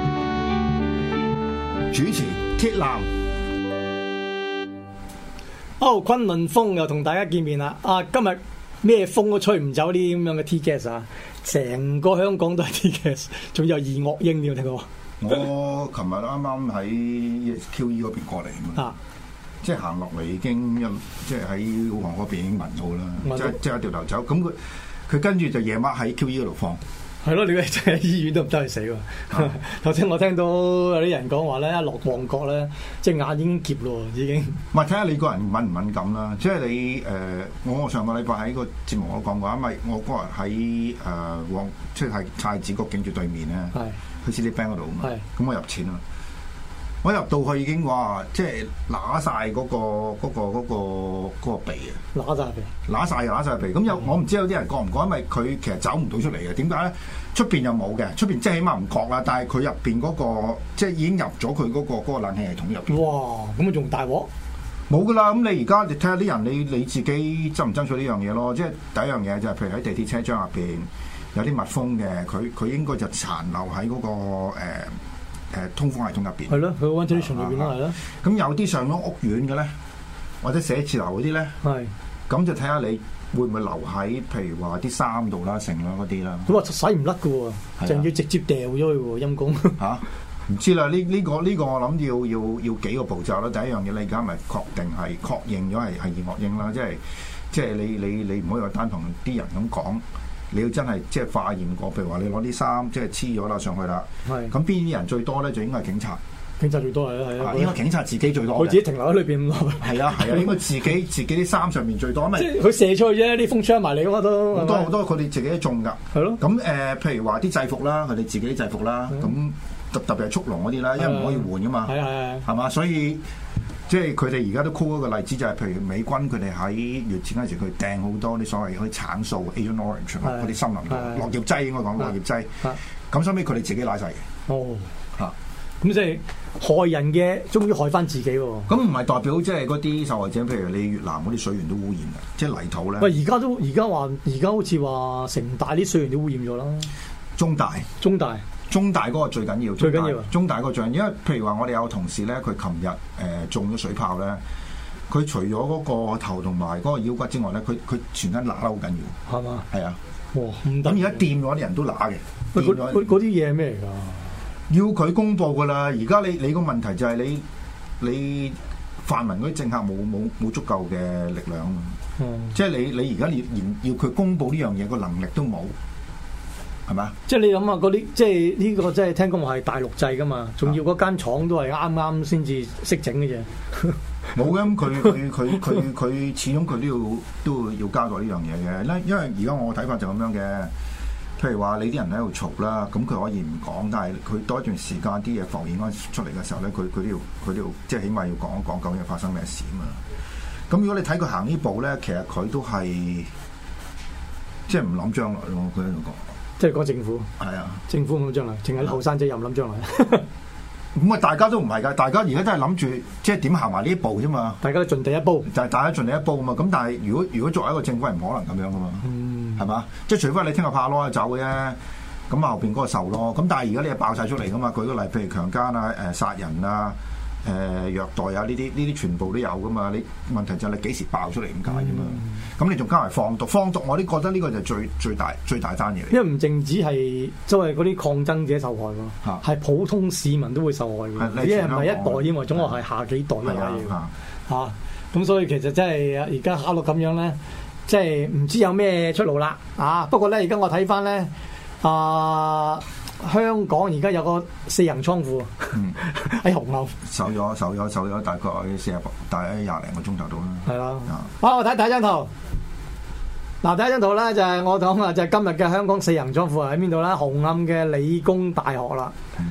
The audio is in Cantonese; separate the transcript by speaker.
Speaker 1: 主持鐵男。
Speaker 2: 哦，崑崙風又同大家見面啦！啊，今日咩風都吹唔走呢啲咁樣嘅 T gas 啊！成個香港都係 T gas，仲有二樂英添，聽過
Speaker 1: 我琴日啱啱喺 QE 嗰邊過嚟啊嘛，
Speaker 2: 啊？
Speaker 1: 即係行落嚟已經一即係喺旺嗰邊已經聞到啦，
Speaker 2: 聞到
Speaker 1: 即係即係掉頭走。咁佢佢跟住就夜晚喺 QE 嗰度放，
Speaker 2: 係咯，你真係喺醫院都唔得去死喎
Speaker 1: 啊！
Speaker 2: 頭先我聽到有啲人講話咧，一落旺角咧，隻眼已經澀咯，已經
Speaker 1: 咪睇下你個人敏唔敏感啦。即係你誒、呃我上個禮拜喺個節目我講過，因為我嗰日喺誒旺即係太子角警署對面啊咧。
Speaker 2: 係
Speaker 1: 去 City Bank 嗰度啊嘛
Speaker 2: 係，
Speaker 1: 咁我入錢啊嘛，我入到去已經哇，即係揦晒嗰個嗰、個嗰、個嗰個鼻啊，
Speaker 2: 揦晒鼻。
Speaker 1: 揦晒又揦晒鼻。咁有我唔知有啲人覺唔覺，因為佢其實走唔到出嚟嘅。點解咧？出邊又冇嘅，出邊即係起碼唔覺啦。但係佢入邊嗰個即係已經入咗佢嗰個嗰、個冷氣系統入邊。
Speaker 2: 哇！咁啊仲大鑊，
Speaker 1: 冇噶啦，咁你而家你睇下啲人，你你自己爭唔爭取呢樣嘢咯？即係第一樣嘢就係、譬如喺地鐵車廂入邊有啲密封嘅，佢佢應該就殘留喺嗰、個誒、呃呃通風系統入邊
Speaker 2: 係。咯，佢 ventilation 裏邊咯，係咯，
Speaker 1: 咁有啲上咗屋苑嘅咧，或者寫字樓嗰啲咧，
Speaker 2: 係。
Speaker 1: 咁就睇下你會唔會留喺譬如話啲衫度啦、剩啦嗰啲啦
Speaker 2: 咁話洗唔甩嘅
Speaker 1: 係啊
Speaker 2: 喎，仲要直接掉咗佢喎，陰公。
Speaker 1: 嚇。唔知啦，呢呢、個呢、個我諗要要要幾個步驟啦。第一樣嘢，你而家咪確定係確認咗係係二惡英啦，即係即係你你你唔可以話單憑啲人咁講，你要真係即係化驗過，譬如話你攞啲衫即係黐咗啦上去啦。
Speaker 2: 係
Speaker 1: 咁邊啲人最多咧？就應該係警察，
Speaker 2: 警察最多係啦，
Speaker 1: 啊
Speaker 2: 係
Speaker 1: 應
Speaker 2: 啦
Speaker 1: 該。警察自己最
Speaker 2: 佢
Speaker 1: 多
Speaker 2: 自己
Speaker 1: 嘅。
Speaker 2: 停留喺裏邊咁耐，
Speaker 1: 係啊係啊，應該自己自己啲衫上面最多，因為
Speaker 2: 即係佢射出去啫，啲風槍埋嚟噶嘛都。
Speaker 1: 好多
Speaker 2: 係咪
Speaker 1: 好，多佢哋自己都中㗎。
Speaker 2: 係咯，
Speaker 1: 咁誒、呃譬如話啲制服啦，佢哋自己啲制服啦，咁特特別係速龍嗰啲啦，因為唔可以換噶嘛，
Speaker 2: 嗯係係係
Speaker 1: 係嘛？所以即係佢哋而家都 call 一個例子，就係譬如美軍佢哋喺越戰嗰陣時，佢掟好多啲所謂嗰啲橙素 Agent Orange 啊
Speaker 2: 係
Speaker 1: 嗰啲森林度
Speaker 2: 係
Speaker 1: 落葉劑應該講
Speaker 2: 係
Speaker 1: 落葉劑，
Speaker 2: 係
Speaker 1: 咁收尾佢哋自己拉晒嘅
Speaker 2: 哦，
Speaker 1: 嚇。
Speaker 2: 咁即係害人嘅，終於害翻自己喎。
Speaker 1: 咁唔係代表即係嗰啲受害者，譬如你越南嗰啲水源都污染嘅，即係泥土
Speaker 2: 喂，
Speaker 1: 咧，
Speaker 2: 而家都而家話，而家好似話城大啲水源都污染咗啦，
Speaker 1: 中大。
Speaker 2: 中大
Speaker 1: 中大嗰個最緊要，
Speaker 2: 最緊要
Speaker 1: 中大
Speaker 2: 啊
Speaker 1: 中大嗰個最緊要，因為譬如話我哋有同事咧，佢琴日誒中咗水泡咧，佢除咗嗰個頭同埋嗰個腰骨之外咧，佢佢全身乸得好緊
Speaker 2: 係嘛？
Speaker 1: 要，係啊。
Speaker 2: 哇，唔得
Speaker 1: 咁而家掂咗啲人都乸嘅，
Speaker 2: 喂
Speaker 1: 掂
Speaker 2: 嗰
Speaker 1: 咗
Speaker 2: 嗰嗰啲嘢係咩嚟㗎？
Speaker 1: 要佢公佈噶啦。而家你你個問題就係你你泛民嗰啲政客冇冇冇足夠嘅力量啊嘛，
Speaker 2: 嗯，
Speaker 1: 即係你你而家要要佢公佈呢樣嘢個能力都冇，係咪啊？
Speaker 2: 即係你諗下嗰啲，即係呢個即係聽講話係大陸製㗎嘛，仲要嗰間廠都係啱啱先至識整嘅啫。
Speaker 1: 冇嘅，咁佢佢佢佢佢始終佢都要都要交代呢樣嘢嘅，咧因為而家我嘅睇法就咁樣嘅。譬如話你啲人喺度嘈啦，咁佢可以唔講，但係佢多一段時間啲嘢浮現翻出嚟嘅時候咧，佢佢都要佢都要即係起碼要講一講究竟發生咩事啊嘛。咁如果你睇佢行呢步咧，其實佢都係即係唔諗將來咯，佢喺度
Speaker 2: 即係講政府，
Speaker 1: 講係啊。
Speaker 2: 政府唔諗將來，淨係啲後生仔又唔諗將來，
Speaker 1: 咁啊，大家都唔係㗎，大家而家都係諗住即係點行埋呢一步啫嘛。
Speaker 2: 大家都盡地一煲。
Speaker 1: 就係大家盡力一步啊嘛。咁但係如果如果作為一個政府係唔可能咁樣噶嘛，
Speaker 2: 嗯
Speaker 1: 係嘛、即係除非你聽日怕咯走嘅啫，咁啊後邊嗰個受咯。咁但係而家你係爆晒出嚟噶嘛？舉個例，譬如強姦啊、誒、殺人啊、誒、虐待啊呢啲呢啲全部都有噶嘛。你問題就係你幾時爆出嚟咁解啫嘛。咁、你仲加埋放毒，放毒我啲覺得呢個就係最最大最大單嘢嚟。
Speaker 2: 因為唔淨止係即係嗰啲抗爭者受害
Speaker 1: 嚇
Speaker 2: 喎，係普通市民都會受害
Speaker 1: 啊係
Speaker 2: 嘅，
Speaker 1: 你
Speaker 2: 因為唔係一
Speaker 1: 全香港
Speaker 2: 代，因為總係下幾代嘅
Speaker 1: 係
Speaker 2: 嘢
Speaker 1: 啊，
Speaker 2: 嚇。咁所以其實真係而家考到咁樣咧，即係唔知有咩出路啦啊！不過咧，而家我睇翻咧啊，香港而家有個四人倉庫
Speaker 1: 嗯
Speaker 2: 喺紅樓，
Speaker 1: 守咗守咗守咗大概四十大概廿零個鐘頭到啦。
Speaker 2: 係啦。
Speaker 1: 啊
Speaker 2: 好，我睇第一張圖。嗱，第一張圖咧就係我講啊，就係今日嘅香港四人倉庫係喺邊度咧？紅磡嘅理工大學啦。